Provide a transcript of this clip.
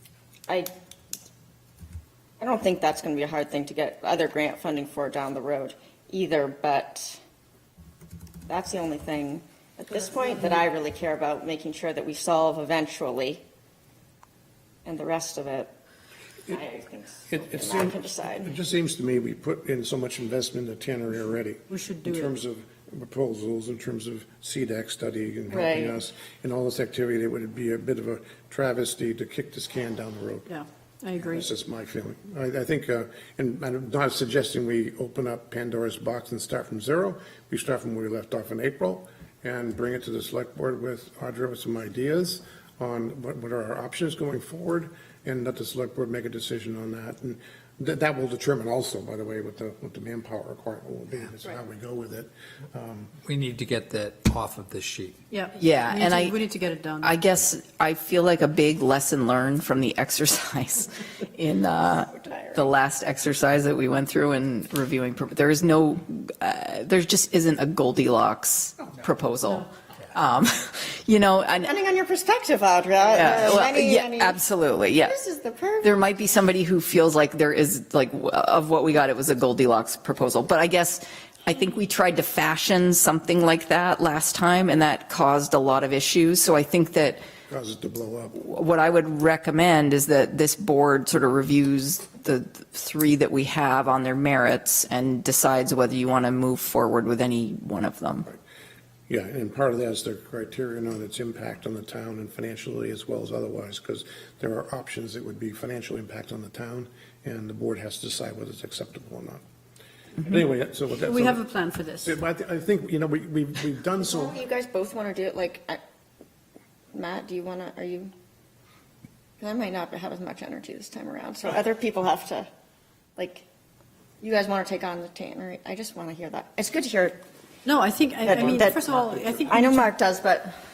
I, I don't think that's going to be a hard thing to get other grant funding for down the road either, but that's the only thing at this point that I really care about, making sure that we solve eventually. And the rest of it, I think, It, it I seems, can decide. it just seems to me we put in so much investment in tannery already. We should do In it. terms of proposals, in terms of CDAC study and helping Right. us, and all this activity, it would be a bit of a travesty to kick this can down the road. Yeah, I agree. That's just my feeling. I, I think, uh, and I'm not suggesting we open up Pandora's box and start from zero. We start from where we left off in April and bring it to the select board with Audra with some ideas on what, what are our options going forward and let the select board make a decision on that. And that, that will determine also, by the way, what the, what the manpower requirement will be, is how we go with it. Um, We need to get that off of this sheet. Yeah. Yeah, We need and to- I- We need to get it done. I guess I feel like a big lesson learned from the exercise in uh, the last exercise that we went through in reviewing. pro- There is no, uh, there just isn't a Goldilocks proposal. Um, You know, and, Depending on your perspective, Audra. yeah, there's well, many, yeah, many- absolutely, yeah. This is the perfect. There might be somebody who feels like there is, like, w- of what we got, it was a Goldilocks proposal. But I guess, I think we tried to fashion something like that last time, and that caused a lot of issues. So I think that Cause it to blow up. what I would recommend is that this board sort of reviews the three that we have on their merits and decides whether you want to move forward with any one of them. Yeah, and part of that is the criterion on its impact on the town and financially as well as otherwise, because there are options that would be financial impact on the town, and the board has to decide whether it's acceptable or not. Anyway, so what that. Mm-hmm. We have a plan for this. Yeah, but I thi- I think, you know, we, we've, we've done so, You guys both want to do it, like, I- Matt, do you want to, are you? 'cause I might not have as much energy this time around, so other people have to, like, you guys want to take on the tannery? I just want to hear that. It's good to hear. it. No, I think, I I mean, That- first of all, I think. I we know need to- Mark does, but